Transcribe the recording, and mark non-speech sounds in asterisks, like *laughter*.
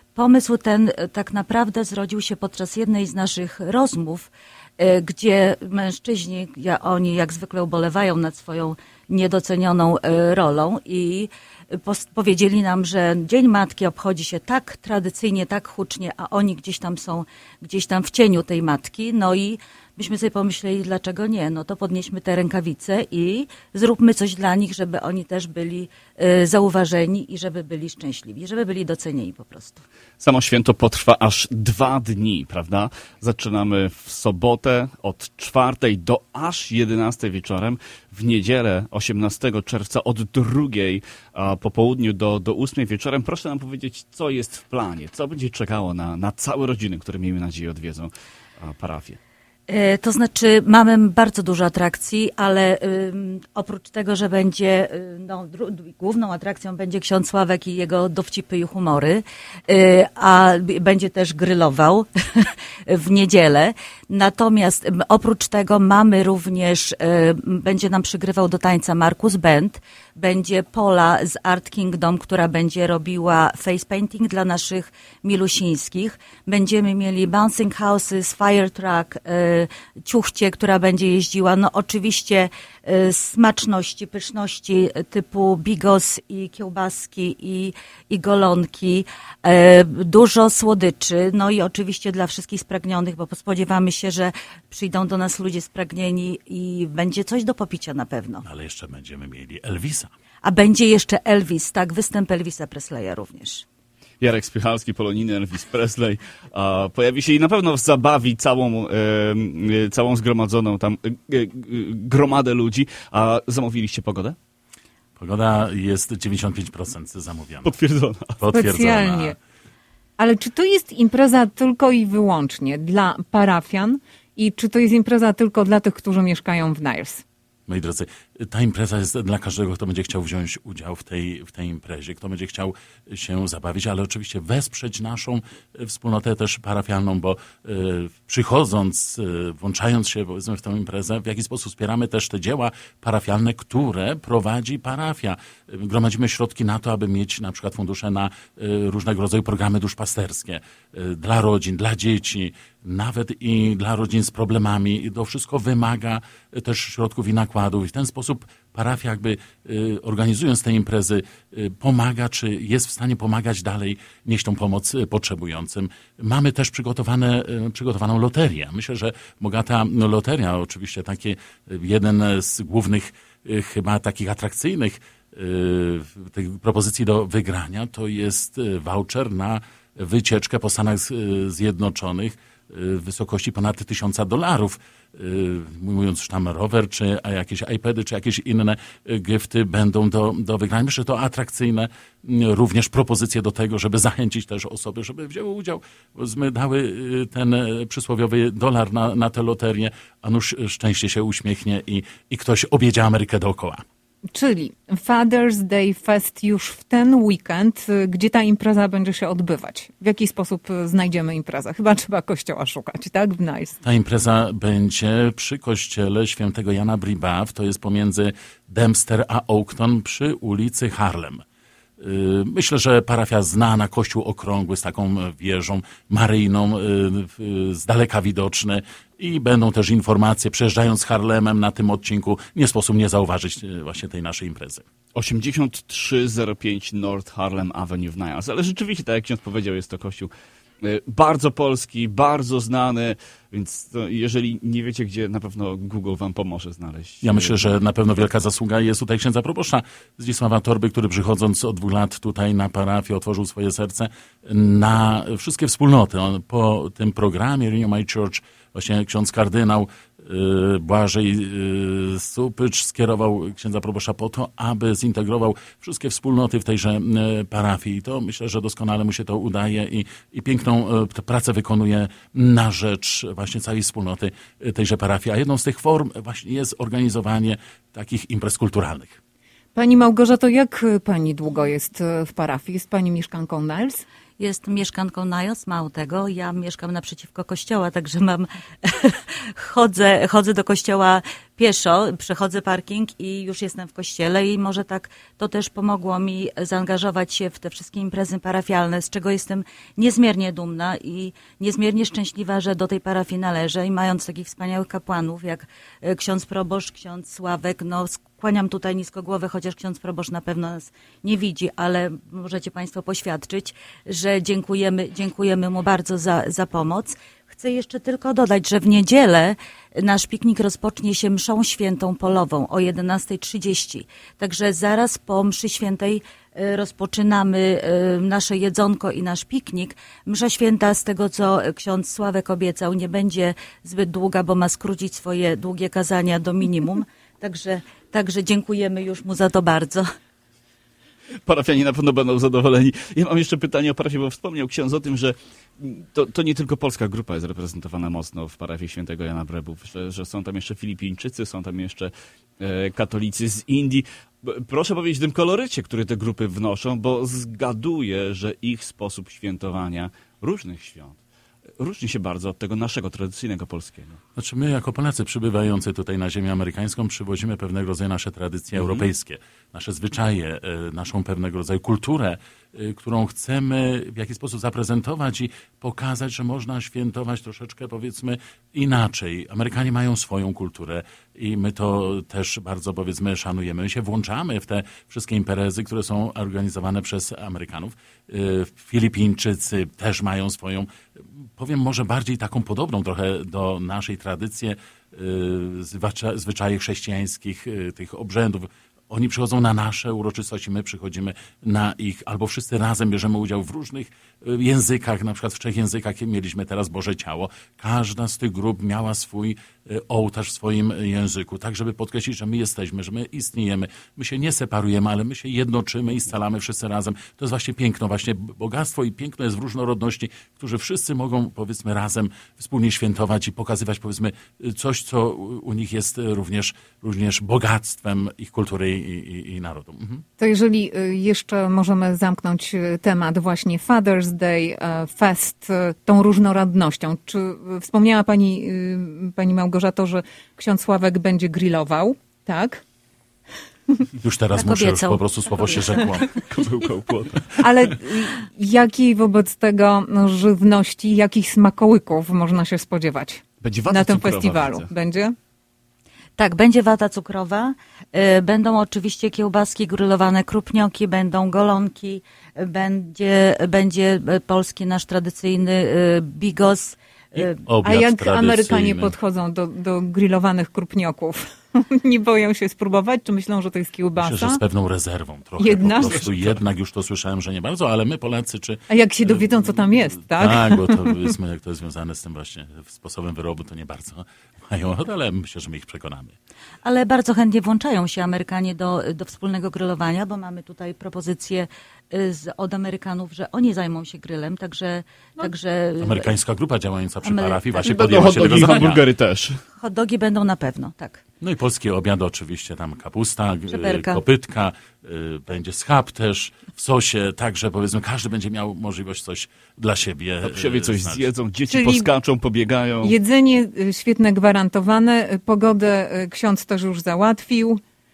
pomysł ten tak naprawdę zrodził się podczas jednej z naszych rozmów, gdzie mężczyźni, ja, oni jak zwykle ubolewają nad swoją niedocenioną rolą i powiedzieli nam, że Dzień Matki obchodzi się tak tradycyjnie, tak hucznie, a oni gdzieś tam są, gdzieś tam w cieniu tej matki. No i myśmy sobie pomyśleli, dlaczego nie? No to podnieśmy te rękawice i zróbmy coś dla nich, żeby oni też byli y, zauważeni i żeby byli szczęśliwi, żeby byli docenieni po prostu. Samo święto potrwa aż dwa dni, prawda? Zaczynamy w sobotę od czwartej do aż 11 wieczorem, w niedzielę 18 czerwca od drugiej po południu do, do 8 wieczorem. Proszę nam powiedzieć, co jest w planie, co będzie czekało na, na całe rodziny, które miejmy nadzieję odwiedzą parafię. E, to znaczy, mamy bardzo dużo atrakcji, ale oprócz tego, że będzie y, no, główną atrakcją będzie ksiądz Sławek i jego dowcipy i humory, y, a będzie też grylował *laughs* w niedzielę. Natomiast oprócz tego mamy również, y, będzie nam przygrywał do tańca Markus Bent, będzie Pola z Art Kingdom, która będzie robiła face painting dla naszych milusińskich. Będziemy mieli Bouncing Houses, Fire Truck, ciuchcie, która będzie jeździła. No oczywiście y, smaczności, pyszności typu bigos i kiełbaski i, i golonki, y, dużo słodyczy, no i oczywiście dla wszystkich spragnionych, bo spodziewamy się, że przyjdą do nas ludzie spragnieni i będzie coś do popicia na pewno. No, ale jeszcze będziemy mieli Elvisa. A będzie jeszcze Elvis, tak, występ Elvisa Presleya również. Jarek Spychalski, poloniny Elvis Presley, a pojawi się i na pewno zabawi całą, e, całą zgromadzoną tam e, e, gromadę ludzi. A zamówiliście pogodę? Pogoda jest 95% zamówiona. Potwierdzona. Potwierdzona. Specjalnie. Ale czy to jest impreza tylko i wyłącznie dla parafian i czy to jest impreza tylko dla tych, którzy mieszkają w Niles? Moi drodzy, ta impreza jest dla każdego, kto będzie chciał wziąć udział w tej, w tej imprezie, kto będzie chciał się zabawić, ale oczywiście wesprzeć naszą e, wspólnotę też parafialną, bo y, przychodząc, y, włączając się powiedzmy w tę imprezę, w jakiś sposób wspieramy też te dzieła parafialne, które prowadzi parafia. Gromadzimy środki na to, aby mieć na przykład fundusze na różnego rodzaju programy duszpasterskie dla rodzin, dla dzieci, nawet i dla rodzin z problemami. I to wszystko wymaga też środków i nakładów. I w ten sposób parafia jakby y, organizując te imprezy y, pomaga, czy jest w stanie pomagać dalej, nieść tą pomoc y, potrzebującym. Mamy też przygotowane, przygotowaną loterię. Myślę, że bogata loteria, oczywiście takie jeden z głównych chyba takich atrakcyjnych tych propozycji do wygrania, to jest voucher na wycieczkę po Stanach Zjednoczonych w wysokości ponad tysiąca dolarów. Y, mówiąc już tam rower, czy jakieś iPady, czy jakieś inne y, gifty będą do, do wygrania. Myślę, że to atrakcyjne y, również propozycje do tego, żeby *laughs* zachęcić też osoby, żeby wzięły udział. My dały ten przysłowiowy dolar na, na tę loterię, a nuż szczęście się uśmiechnie i, i ktoś objedzie Amerykę dookoła. Czyli Father's Day Fest już w ten weekend, y, gdzie ta impreza będzie się odbywać. W jaki sposób y, znajdziemy imprezę? Chyba trzeba kościoła szukać, tak? Nice. Ta impreza będzie przy kościele świętego Jana Bribaw, to jest pomiędzy Dempster a Oakton przy ulicy Harlem. Y, myślę, że parafia zna na kościół okrągły z taką wieżą maryjną, z daleka widoczny i będą też informacje, przejeżdżając Harlemem na tym odcinku, nie sposób nie zauważyć właśnie tej naszej imprezy. 8305 North Harlem Avenue w Niles. Ale rzeczywiście, tak jak ksiądz powiedział, jest to kościół bardzo polski, bardzo znany, więc jeżeli nie wiecie gdzie, na pewno Google wam pomoże znaleźć. Ja myślę, że na pewno wielka zasługa jest tutaj księdza proboszcza Zdzisława Torby, który przychodząc od dwóch lat tutaj na parafię otworzył swoje serce na wszystkie wspólnoty. On po tym programie Renew My Church właśnie ksiądz kardynał Błażej y, Supycz skierował księdza proboszcza po to, aby zintegrował wszystkie wspólnoty w tejże y, parafii. I to myślę, że doskonale mu się to udaje i, i piękną pracę wykonuje na rzecz właśnie całej wspólnoty tejże parafii. A jedną z tych form właśnie jest organizowanie takich imprez kulturalnych. Pani Małgorzato, jak pani długo jest w parafii? Jest pani mieszkanką Niles? Jest mieszkanką Najos, mało tego, ja mieszkam naprzeciwko kościoła, także mam, *laughs* chodzę, chodzę do kościoła pieszo, przechodzę parking i już jestem w kościele i może tak to też pomogło mi zaangażować się w te wszystkie imprezy parafialne, z czego jestem niezmiernie dumna i niezmiernie szczęśliwa, że do tej parafii należę i mając takich wspaniałych kapłanów jak e, ksiądz proboszcz, ksiądz Sławek, no kłaniam tutaj nisko głowę, chociaż ksiądz proboszcz na pewno nas nie widzi, ale możecie Państwo poświadczyć, że dziękujemy, dziękujemy mu bardzo za, za pomoc. Chcę jeszcze tylko dodać, że w niedzielę nasz piknik rozpocznie się mszą świętą polową o 11.30. Także zaraz po mszy świętej e, rozpoczynamy e, nasze jedzonko i nasz piknik. Msza święta, z tego co ksiądz Sławek obiecał, nie będzie zbyt długa, bo ma skrócić swoje długie kazania do minimum. *laughs* Także, także dziękujemy już mu za to bardzo. Parafianie na pewno będą zadowoleni. Ja mam jeszcze pytanie o parafię, bo wspomniał ksiądz o tym, że to, to nie tylko polska grupa jest reprezentowana mocno w parafii świętego Jana Brebów, że, że są tam jeszcze Filipińczycy, są tam jeszcze e, katolicy z Indii. Proszę powiedzieć o tym kolorycie, który te grupy wnoszą, bo zgaduję, że ich sposób świętowania różnych świąt różni się bardzo od tego naszego tradycyjnego polskiego. Znaczy my jako Polacy przybywający tutaj na ziemię amerykańską przywozimy pewnego rodzaju nasze tradycje mhm. europejskie, nasze zwyczaje, e, naszą pewnego rodzaju kulturę, którą chcemy w jakiś sposób zaprezentować i pokazać, że można świętować troszeczkę powiedzmy inaczej. Amerykanie mają swoją kulturę i my to też bardzo powiedzmy szanujemy. My się włączamy w te wszystkie imprezy, które są organizowane przez Amerykanów. E, Filipińczycy też mają swoją powiem może bardziej taką podobną trochę do naszej tradycji y, zwyczajów chrześcijańskich, y, tych obrzędów oni przychodzą na nasze uroczystości, my przychodzimy na ich, albo wszyscy razem bierzemy udział w różnych y, językach, na przykład w trzech językach mieliśmy teraz Boże Ciało. Każda z tych grup miała swój ołtarz w swoim języku, tak żeby podkreślić, że my jesteśmy, że my istniejemy. My się nie separujemy, ale my się jednoczymy i scalamy wszyscy razem. To jest właśnie piękno, właśnie bogactwo i piękno jest w różnorodności, którzy wszyscy mogą powiedzmy razem wspólnie świętować i pokazywać powiedzmy coś, co u nich jest również, również bogactwem ich kultury i, i, narodu. Mhm. To jeżeli y, jeszcze możemy zamknąć y, temat właśnie Father's Day, y, Fest, tą różnorodnością. Czy wspomniała Pani, Pani Małgorzato, że ksiądz Sławek będzie grillował, tak? Już teraz tak muszę, już po prostu słowo się rzekło. Ale jakiej wobec tego no, żywności, jakich smakołyków można się spodziewać na tym festiwalu? Widzę. Będzie? Tak, będzie wata cukrowa, y, będą oczywiście kiełbaski grillowane, krupnioki, będą golonki, będzie, będzie polski nasz tradycyjny y, bigos. Y, A jak Amerykanie podchodzą do, do grillowanych krupnioków? *laughs* nie boją się spróbować? Czy myślą, że to jest kiełbasa? Myślę, że z pewną rezerwą trochę. Jednak? Po prostu jednak już to słyszałem, że nie bardzo, ale my Polacy czy... A jak się dowiedzą, co tam jest, tak? Tak, bo to *laughs* powiedzmy, jak to jest związane z tym właśnie sposobem wyrobu, to nie bardzo mają, ale myślę, że my ich przekonamy. Ale bardzo chętnie włączają się Amerykanie do, do wspólnego grillowania, bo mamy tutaj propozycje y, z, od Amerykanów, że oni zajmą się grillem, także... No, także amerykańska grupa działająca przy Amery... parafii właśnie podjęła się tego zadania. hamburgery też. Hot dogi będą na pewno, tak. No i polskie obiady oczywiście, tam kapusta, Żeberka. kopytka, y, będzie schab też w sosie, także powiedzmy każdy będzie miał możliwość coś dla siebie. Psiowie coś znać. zjedzą, dzieci Czyli poskaczą, pobiegają. Jedzenie y, świetne gwarantowane, pogodę ksiądz też już załatwił,